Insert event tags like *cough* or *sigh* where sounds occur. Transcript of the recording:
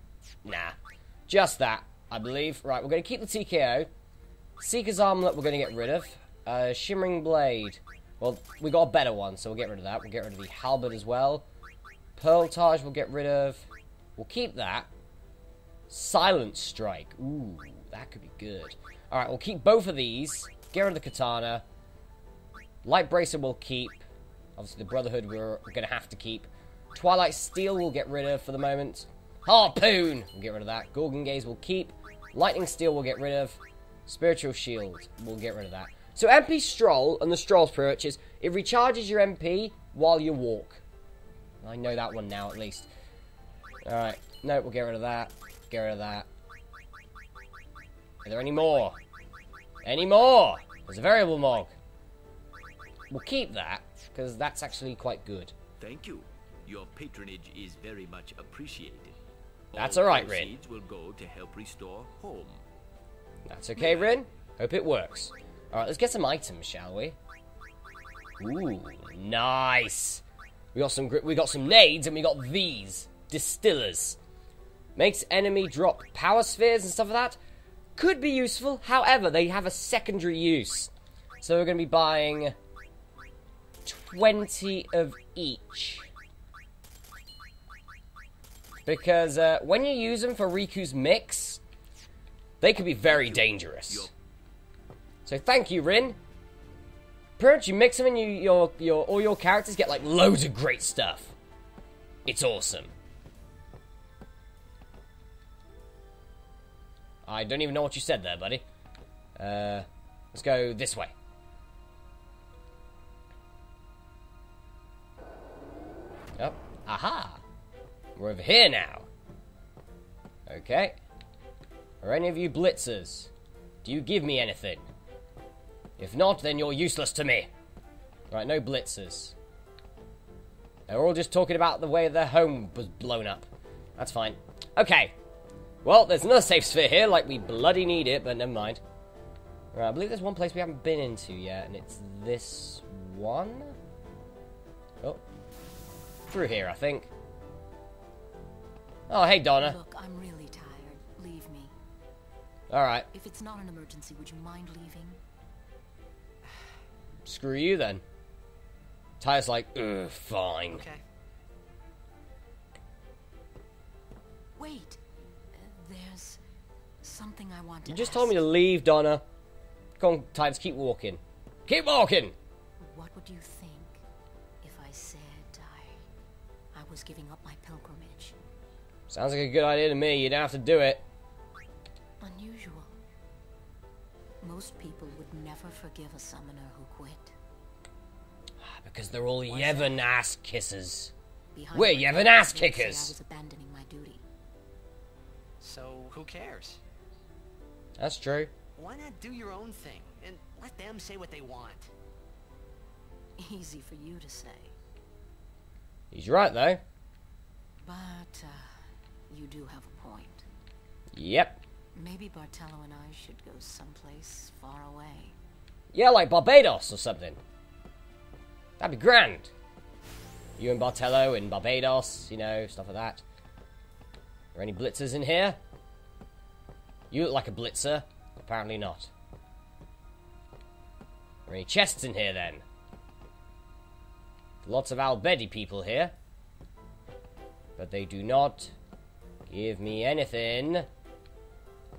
Nah. Just that, I believe. Right, we're going to keep the TKO. Seeker's Armlet we're going to get rid of. Uh, Shimmering Blade. Well, we got a better one, so we'll get rid of that. We'll get rid of the Halberd as well. Pearl Taj we'll get rid of. We'll keep that. Silent Strike. Ooh, that could be good. Alright, we'll keep both of these. Get rid of the Katana. Light Bracer we'll keep. Obviously, the Brotherhood we're going to have to keep. Twilight Steel we'll get rid of for the moment. Harpoon! We'll get rid of that. Gorgon Gaze we'll keep. Lightning Steel we'll get rid of. Spiritual Shield we'll get rid of that. So MP Stroll and the Stroll's Perch is it recharges your MP while you walk. I know that one now at least. Alright. No, we'll get rid of that. Get rid of that. Are there any more? Any more? There's a variable mog. We'll keep that, because that's actually quite good. Thank you. Your patronage is very much appreciated. That's All all right, Rin. will go to help restore home. That's okay, Rin. Hope it works. Alright, let's get some items, shall we? Ooh, nice. We got some we got some nades and we got these distillers. Makes enemy drop power spheres and stuff like that. Could be useful. However, they have a secondary use. So we're going to be buying 20 of each. Because uh, when you use them for Rikku's mix, they could be very dangerous. So thank you, Rin. Pretty much you mix them and you, your, your, all your characters get like loads of great stuff. It's awesome. I don't even know what you said there, buddy. Uh, let's go this way. Yep. Aha! We're over here now. Okay. Are any of you blitzers? Do you give me anything? If not, then you're useless to me. Right, no blitzers. They're all just talking about the way their home was blown up. That's fine. Okay. Well, there's another safe sphere here, like we bloody need it, but never mind. Right, I believe there's one place we haven't been into yet, and it's this one? Oh. Through here, I think. Oh, hey, Dona. Look, I'm really tired. Leave me. Alright, If it's not an emergency, would you mind leaving? *sighs* screw you then. Tyre's like, ugh, fine. Okay. Wait. Uh, there's something I want to You just ask. told me to leave, Dona. Come on, Tidus, keep walking. Keep walking! What would you think if I said I... I was giving up my pilgrimage? Sounds like a good idea to me. You don't have to do it. Unusual. Most people would never forgive a summoner who quit. Because they're all Yevon ass kissers. Behind We're my Yevon ass kickers. I was abandoning my duty. So who cares? That's true. Why not do your own thing and let them say what they want? Easy for you to say. He's right, though. But, uh, you do have a point. Yep. Maybe Barthello and I should go someplace far away. Yeah, like Barbados or something. That'd be grand. You and Barthello in Barbados, you know, stuff like that. Are any blitzers in here? You look like a blitzer. Apparently not. Are any chests in here then? Lots of Albedi people here. But they do not give me anything.